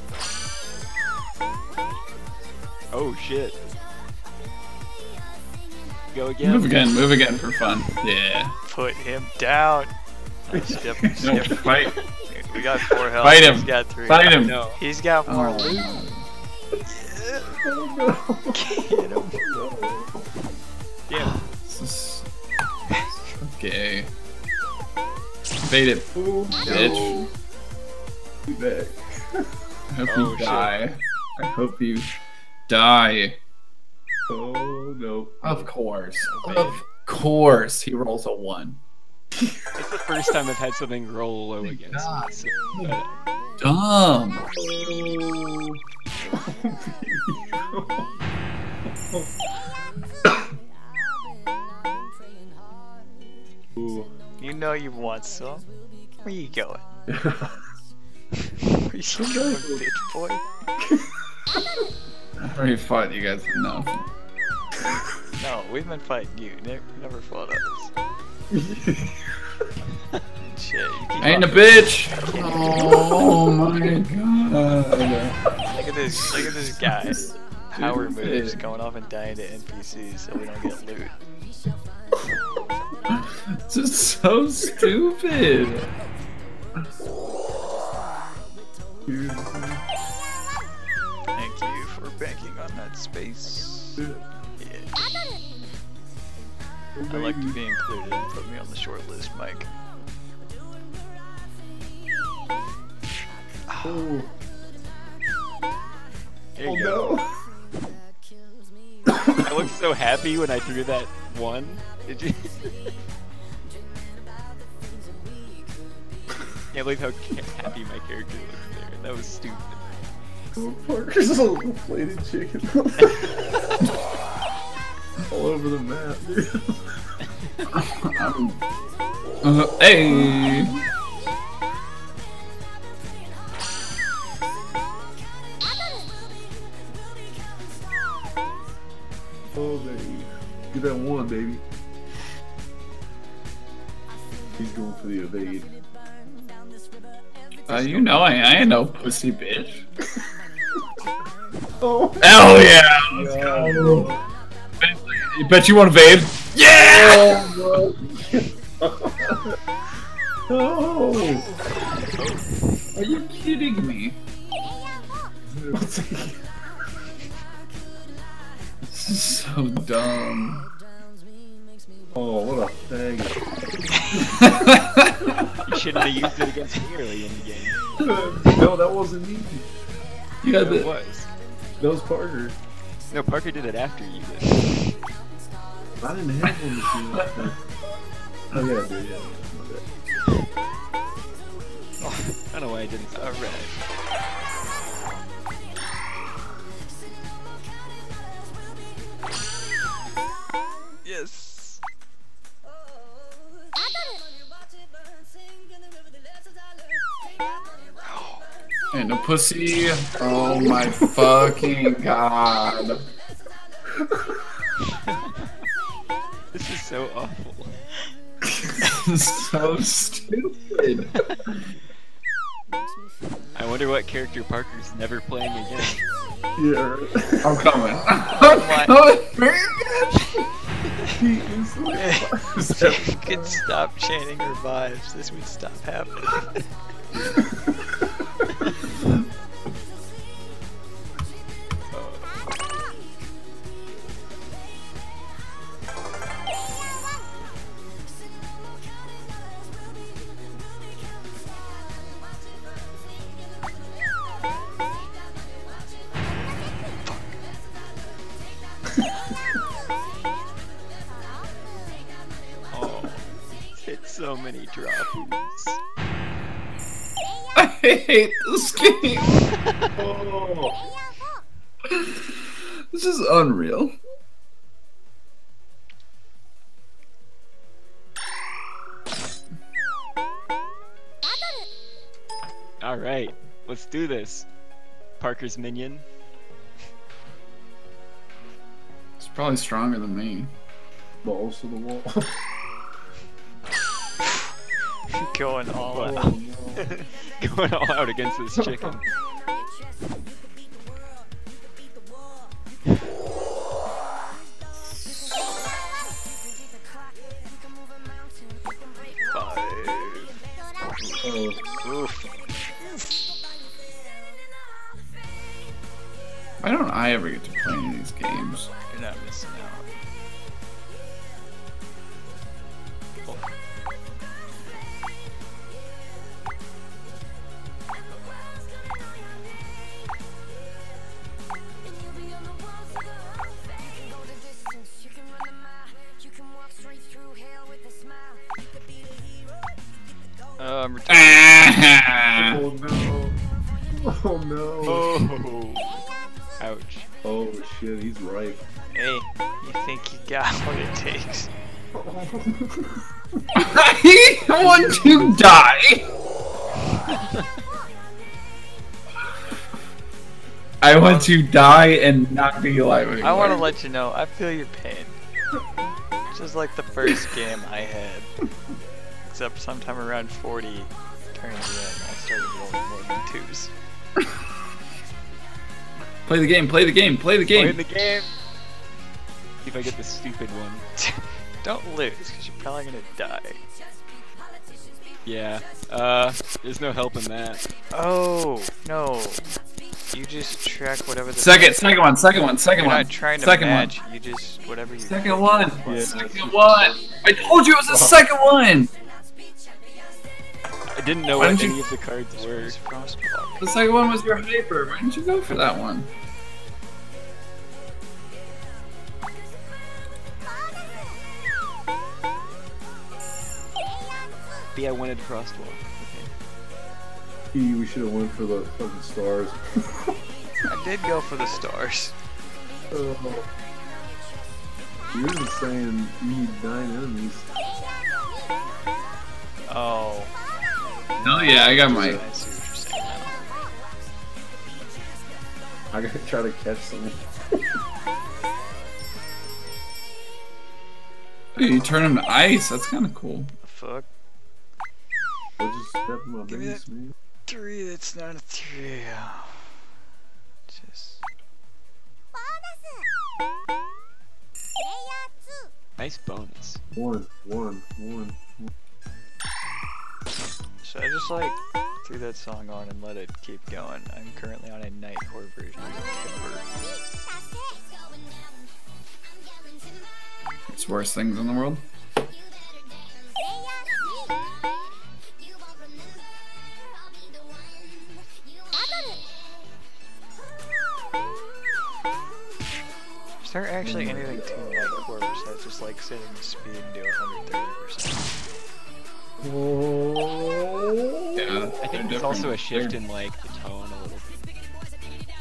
Oh shit. Go again. Move again, move again for fun. Yeah. Put him down. Step, No, fight. We got four health. Fight him. He's got three. Fight him. No. He's got oh. more Oh, loot. no. Oh no. Get him. Damn. This is so gay. Bait it, Oh, bitch. Be back. I hope Oh, you shit. die. I hope you die. Oh no. Of course. Okay. Of course. He rolls a one. It's the first time I've had something roll low against God. me. So, uh, Dumb. Ooh. You know you want some. Where you going? Where you going, bitch boy? I already fought you guys enough. No, we've been fighting you. Ne- never fought others. Shit, I ain't a bitch. Oh my god. Look at this, look at this guy. Power moves going off and dying to NPCs so we don't get loot. This is so stupid. Thank you for banking on that space. Yeah. I like to be included and put me on the short list, Mike. Oh, There oh go. no. I looked so happy when I threw that one. Did you? Can't believe how happy my character looked there. That was stupid. Parker's a little plated chicken. All over the map, dude. Uh, hey. Oh, baby. Get that one, baby. He's going for the evade. Uh, you know I, I ain't no pussy bitch. Oh, Hell yeah! Let's go. You bet you want to evade? Yeah! oh. Are you kidding me? What's This is so dumb. Oh, what a thing. You shouldn't have used it against me early in the game. no, that wasn't me. you got It the, was. That was Parker. No, Parker did it after you did. I didn't have one to see that. Oh, yeah, I did, yeah. My bad. I don't know why I didn't. Alright. Ain't no pussy. Oh my fucking god. This is so awful. This is so stupid. I wonder what character Parker's never playing again. Yeah. I'm coming. Oh my- I'm coming. He is like if you could stop chanting revives, this would stop happening. hate this game. Oh, This is unreal. All right, let's do this. Parker's minion. It's probably stronger than me. balls to the wall. Going all Oh, out. no. Going all out against this chicken. Five. Oof. Why don't I ever get to play any of these games? Return. Ah! oh no. Oh no. Oh, ouch. Oh shit, he's right. Hey, you think you got what it takes? I want to die. I want to die and not be alive anymore. I want to let you know, I feel your pain. Just like the first game I had. Except sometime around 40 turns in, I started rolling more than twos. Play the game. Play the game. Play the game. Play the game. See if I get the stupid one. Don't lose, because you're probably gonna die. Yeah. Uh, there's no help in that. Oh, no. You just track whatever the Second, second one, second one, second You're one. not trying to second match, one. you just whatever you Second one. Yeah. Second one. I told you it was the second one. I didn't know Why what any you- of the cards were. The second one was your hyper. Why didn't you go for that one? Yeah, I wanted Frostwall. Okay. Gee, we should have went for the fucking stars. I did go for the stars. Oh. You're just saying you need nine enemies. Oh. Oh yeah, I got my. see what you're saying now. I gotta try to catch someone. Hey, you turn him to ice. That's kind of cool. The fuck? I'll just step my Give me base, that- man. Three, that's not a three. Just. Nice bonus. One, one, one. Should I just like threw that song on and let it keep going? I'm currently on a Nightcore version of Timber. It's worst things in the world. Is there actually anything to Nightcore besides just like setting the speed to 130%? Yeah, I think there's also a shift in like the tone a little bit.